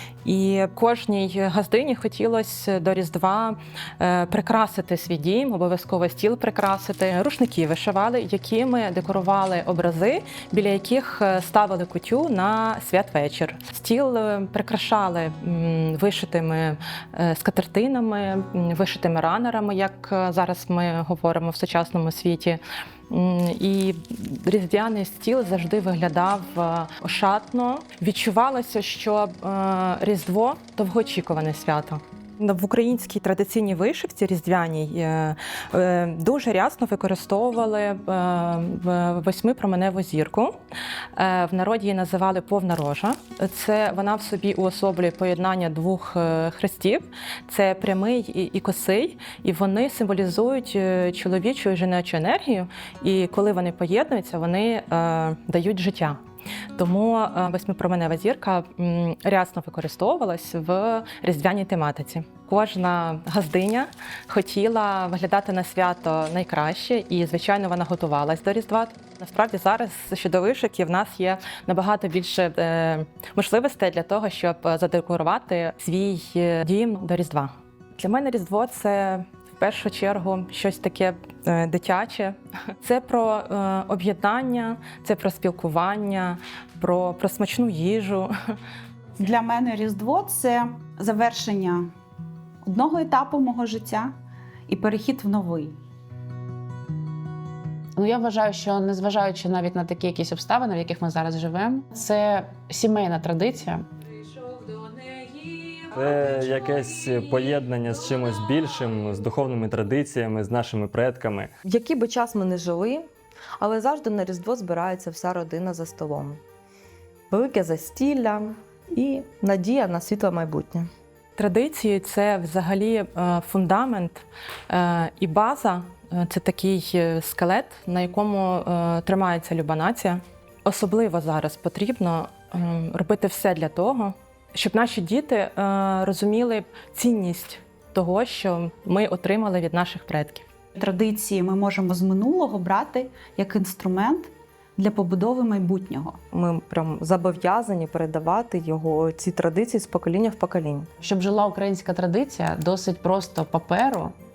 і кожній газдині хотілося до Різдва е, прикрасити свій дім, обов'язково стіл прикрасити. Рушники вишивали, якими декорували образи, біля яких е, ставили кутю на святвечір. Стіл е, прикрашали вишитими скатертинами, вишитими ранерами, як зараз ми говоримо в сучасному світі. І різдвяний стіл завжди виглядав е, ошатно. Відчувалося, що е, Різдво довгоочікуване свято. В українській традиційній вишивці різдвяній е, е, дуже рясно використовували е, в- восьмипроменеву зірку. В народі її називали повна рожа. Це вона в собі уособлює поєднання двох хрестів: це прямий і, косий, і вони символізують чоловічу і жіночу енергію. І коли вони поєднуються, вони дають життя. Тому е, восьмипроменева зірка рясно використовувалась в різдвяній тематиці. Кожна газдиня хотіла виглядати на свято найкраще, і звичайно вона готувалась до різдва. Насправді зараз щодо вишивки в нас є набагато більше е, можливостей для того, щоб задекорувати свій е, дім до різдва. Для мене різдво це першу чергу щось таке е, дитяче. Це про е, об'єднання, це про спілкування, про, про смачну їжу. Для мене Різдво це завершення одного етапу мого життя і перехід в новий. Ну я вважаю, що незважаючи навіть на такі якісь обставини, в яких ми зараз живемо, це сімейна традиція. Це якесь поєднання з чимось більшим, з духовними традиціями, з нашими предками. В який би час ми не жили, але завжди на Різдво збирається вся родина за столом. Велике застілля і надія на світле майбутнє. Традиції це взагалі е, фундамент е, і база. Е, Це такий скелет, на якому тримається люба нація. Особливо зараз потрібно е, робити все для того, щоб наші діти е, розуміли цінність того, що ми отримали від наших предків. Традиції ми можемо з минулого брати як інструмент для побудови майбутнього. Ми прям зобов'язані передавати його ці традиції з покоління в покоління. Щоб жила українська традиція, досить просто паперу